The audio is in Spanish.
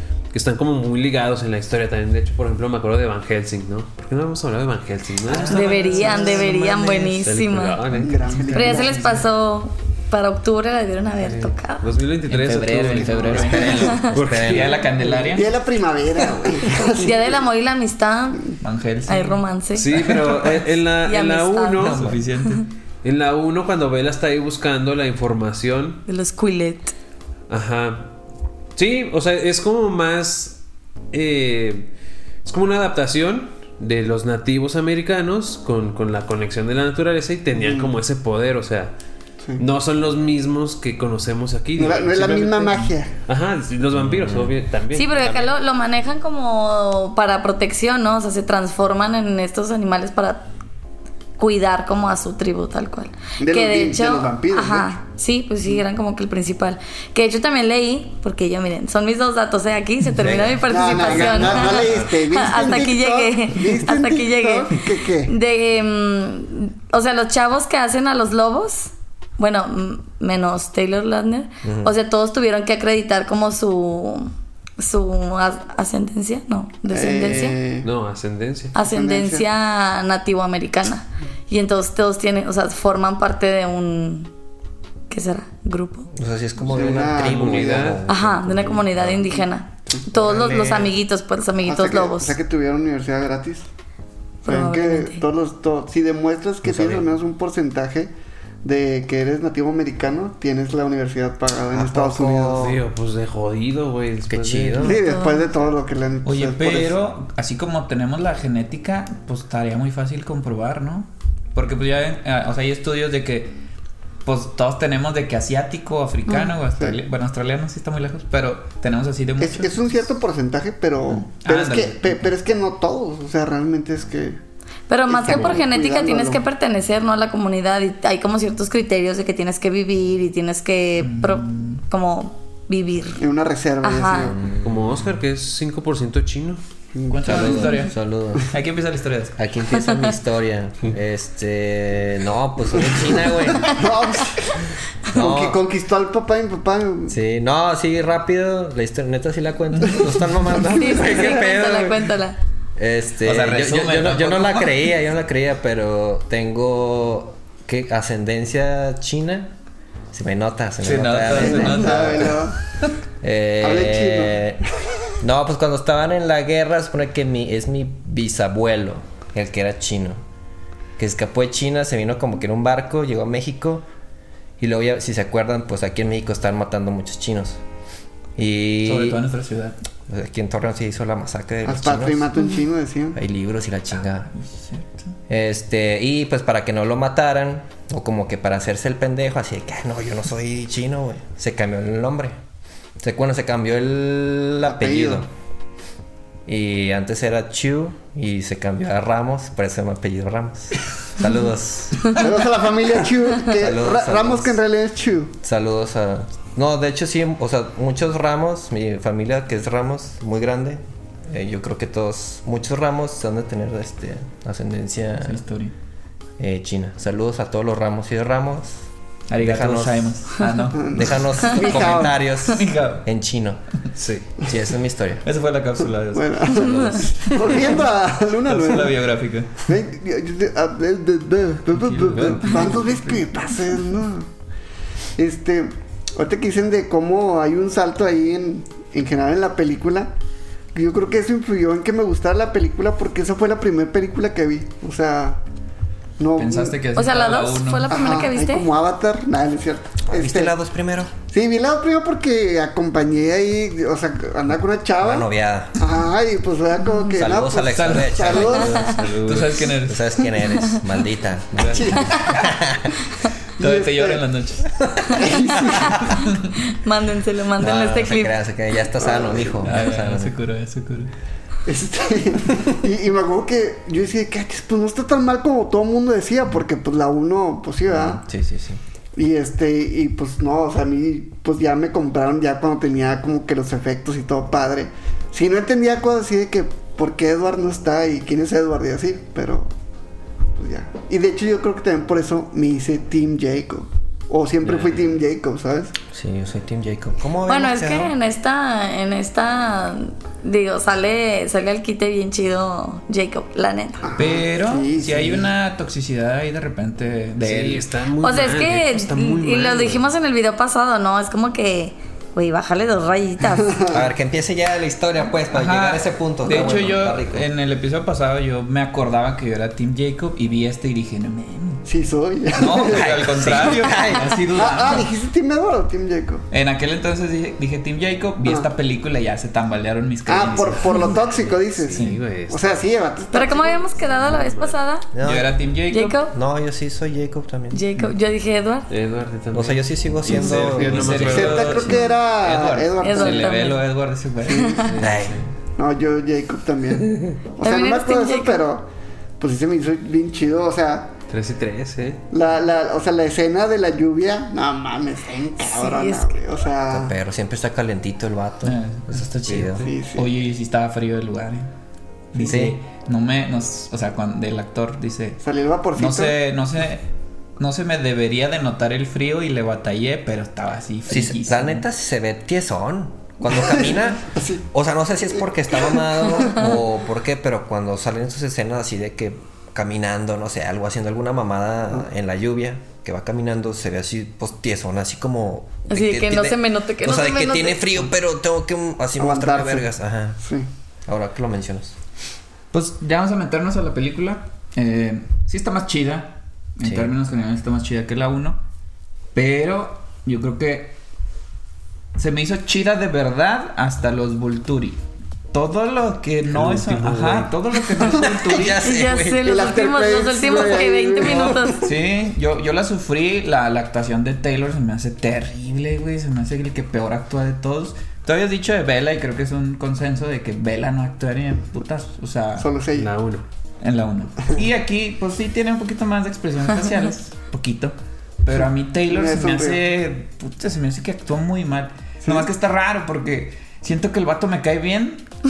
que están como muy ligados en la historia también. De hecho, por ejemplo, me acuerdo de Van Helsing, ¿no? ¿Por qué no hemos hablado de Van Helsing? ¿no? Es Deberían, deberían, Ah, buenísima. peliculón, ¿eh? Gran Pero ya se película. les pasó para octubre, la debieron haber tocado. 2023 octubre. Espérenlo, Porque espérenlo. Día de la Candelaria. Día de la primavangel Día del amor y la amistad, Van Helsing. hay romance. Sí, pero en en la Y en la amistad. 1 No, suficiente. En la 1, cuando Bella está ahí buscando la información. De los Quillet. Ajá. Sí, o sea, es como más. eh, es como una adaptación de los Mm. nativos americanos con, con la conexión de la naturaleza y tenían como ese poder, o sea. no son los mismos que conocemos aquí. No, la- no es la misma Simplemente- magia. Ajá, sí, los vampiros, Mm. obvio, también. Sí, pero acá también. lo, lo manejan como para protección, ¿no? O sea, se transforman en estos animales para cuidar como a su tribu tal cual. De los vamp- de los vampiros, de hecho. ajá, sí, pues sí, eran como que el principal. Que de hecho también leí, porque yo miren, son mis dos datos, ¿eh? aquí se termina mi Venga. participación. No, no, no, no leíste. ¿Viste en Hasta aquí TikTok? llegué. ¿Viste en Hasta aquí llegué. TikTok? ¿Qué, qué? De, mm, o sea, los chavos que hacen a los lobos, bueno, mm, menos Taylor Lautner, o sea, todos tuvieron que acreditar como su su as- ascendencia, no, descendencia, Eh, No, ascendencia. ascendencia nativoamericana. Y entonces todos tienen, o sea, forman parte de un ¿qué será? Grupo. O sea, sí es como Sí, de una una tribu. comunidad. ¿no? Ajá, de una comunidad indígena. Todos los, los amiguitos, pues los o sea amiguitos que- lobos. O sea que tuvieron universidad gratis. Saben que Probablemente. todos los, to- si demuestras que No tienes sabía. al menos un porcentaje de que eres nativo americano, tienes la universidad pagada ¿A en Estados poco? Unidos. Tío, pues de jodido, güey. después de- chido. Sí, después de todo lo que le han pues, Oye, por eso. pero así como tenemos la genética, pues estaría muy fácil comprobar, ¿no? Porque pues ya ven, eh, o sea, hay estudios de que pues todos tenemos de que asiático, africano, o australi- bueno, australiano sí está muy lejos, pero tenemos así de Ah, Es, muchos. es un cierto porcentaje, Ah, pero, pero, es ándale. que, pe- pero es que no todos. O sea, realmente es que. Pero más que Estamos por genética cuidándolo. tienes que pertenecer, ¿no? A la comunidad y hay como ciertos criterios de que tienes que vivir y tienes que Mm. pro- como vivir. En una reserva. y Ajá. así, ¿no? Como Oscar, que es 5% chino. Cuéntanos la historia. Saludos. Saludos. Aquí empieza la historia. Aquí empieza mi historia. Este. No, pues soy de China, güey. No, pues, No. conqui- Conquistó al papá y mi papá. Sí, no, sí, rápido. La historia, neta, sí la cuento. No están mamando. Sí, sí, sí, Qué pedo, cuéntala, güey. cuéntala. Este, O sea, yo- yo, resumen, yo no, yo no ¿no? la creía, yo no la creía, pero tengo ¿qué? ascendencia china. Se me nota, se me Se nota. nota, ¿eh? se nota. Sabe, ¿no? Eh, Hable no, pues cuando estaban en la guerra, supone que mi, es mi bisabuelo, el que era chino, que escapó de China, se vino como que en un barco, llegó a México, y luego, ya, si se acuerdan, pues aquí en México están matando muchos chinos. Y Sobre todo en nuestra ciudad. pues, aquí en Torreón se hizo la masacre de los Hasta chinos. Patria y mata un chino, decían. Hay libros y la chingada. ¿Cierto? Este, y pues para que no lo mataran, o como que para hacerse el pendejo, así de que, "Ah, no, yo no soy chino, güey. Se cambió el nombre. Se, bueno, se cambió el apellido. Apellido. Y antes era Chu y se cambió a Ramos, por eso mi apellido Ramos. Saludos. Saludos a la familia Chu. que Saludos, Ra- saludos. Ramos, que en realidad es Chu. Saludos a... No, de hecho sí, o sea, muchos Ramos, mi familia que es Ramos, muy grande. eh, yo creo que todos, muchos Ramos han de tener este, ascendencia Es la historia. eh, china. Saludos a todos los Ramos y Ramos. Arigato Déjanos- gozaimasu. Ah, no. Déjanos Mijao. comentarios Mijao. en chino. Sí. Sí, esa es mi historia. Esa fue la cápsula. de- Bueno, volviendo a Luna cápsula Nueva. biográfica. Ven, yo- yo te- a- de- de- de- ¿Cuántas veces que me pasa eso, no? Este, ahorita que dicen de cómo hay un salto ahí en, en general en la película, yo creo que eso influyó en que me gustara la película porque esa fue la primera película que vi. O sea, no. Pensaste que O sea, la estaba dos uno. fue la primera Ajá, que ahí viste. Como Avatar, nada, no es cierto. ¿Viste Este, la dos primero? Sí, vi la primero porque acompañé ahí, o sea, andaba con una chava. Ah, La noviada. Ay, pues era como que. Saludos no, a la pues, ex novia de Chava. Saludos. Tú sabes quién Tú eres. sabes quién eres, maldita. Todavía te este- lloro en las noches. Mándenselo, No, mándenle no, este se clip. crea, se crea. Ya está sano, mijo. Ah, Ya está no, sano. se curó, se curó. Este, y, y me acuerdo que yo decía, "Cachis, Pues no está tan mal como todo el mundo decía, porque pues la uno, pues sí, ¿verdad? Sí, sí, sí. Y este, y pues no, o sea, a mí, pues ya me compraron ya cuando tenía como que los efectos y todo padre. Si no entendía cosas así de que por qué Edward no está y quién es Edward y así, pero pues ya. Y de hecho yo creo que también por eso me hice Team Jacob. O siempre fui Team Jacob, ¿sabes? Sí, yo soy Tim Jacob. ¿Cómo Bueno, habíamos es que quedado? en esta, en esta, digo, sale, sale al quite bien chido Jacob, la Ah, neta. Pero Sí, si sí. hay una toxicidad ahí de repente de Sí, él. está muy O sea, es mal, que, Jacob, está muy y mal, lo güey. dijimos en el video pasado, ¿no? Es como que, güey, bájale dos rayitas. A ver, que empiece ya la historia, pues, para Ajá. llegar a ese punto. De Está hecho, bueno, está yo rico. en el episodio pasado yo me acordaba que yo era Team Jacob y vi este y dije, no, man, Sí soy. No, pues, al contrario. Así ah, ah, dudando. ¿dijiste Tim Edward o Tim Jacob? En aquel entonces dije, dije Tim Jacob, vi Ah. esta película y ya se tambalearon mis creencias. Ah, por, por lo tóxico dices. Sí, güey. O sea, sí, el vato está Pero ¿cómo tóxico. habíamos quedado la vez pasada? No, Yo era Tim Jacob. Jacob. no, yo sí soy Jacob también. Jacob. Yo dije Edward. Eduardo también. O sea, yo sí sigo siendo. Sergio, no me Sergio. acuerdo. Z creo que era Edward. Edward. Se le ve también. lo Edward ese güey. Ay, No, yo Jacob también. O sea, También no me eres acuerdo de Team eso, pero pues sí se me hizo bien chido. O sea, 3 y 3, ¿eh? la, la, o sea, la escena de la lluvia, no mames, está bien Sí, cabrona, es que- güey. O sea, Pero siempre está calentito el vato. Ah, Eso está chido. Sí, sí. Oye, y si estaba frío el lugar. eh. Dice, Sí. no me, no s- o sea, cuando el actor dice, salió el vaporcito. no sé, no sé, no se me debería de notar el frío y le batallé, pero estaba así Sí, se- frío. la neta sí se ve tiesón. Cuando camina, Sí. o sea, no sé si es porque está mamado o por qué, pero cuando salen sus escenas así de que caminando, no sé, algo haciendo alguna mamada en la lluvia, que va caminando, se ve así, pues tiesón, así como. Así de que no se me note, que O no sea, se de me que note. tiene frío, pero tengo que mm, así mostrarme Aguantarse. vergas. Ajá. Sí. Ahora que lo mencionas. Pues ya vamos a meternos a la película. Eh, sí está más chida. En Sí. términos generales está más chida que la 1. Pero yo creo que se me hizo chida de verdad hasta los Vulturi. Todo lo que no es. último, Ajá, güey. todo lo que no es Vulturi. Ya sé, ya güey. sé, El los after últimos, credits, los últimos güey, que ahí, 20 ¿no? minutos. Sí, yo, yo la sufrí, la, la actuación de Taylor se me hace terrible, güey, se me hace el que peor actúa de todos. Tú habías dicho de Bella y creo que es un consenso de que Bella no actuaría en putas, o Ah, sea, Solo sé. La 1. en la 1. Y aquí, pues sí, tiene un poquito más de expresiones faciales, poquito. Pero a mí Taylor Me se me sonrió. hace, puta, se me hace que actúa muy mal. Nomás que está raro porque siento que el vato me cae bien,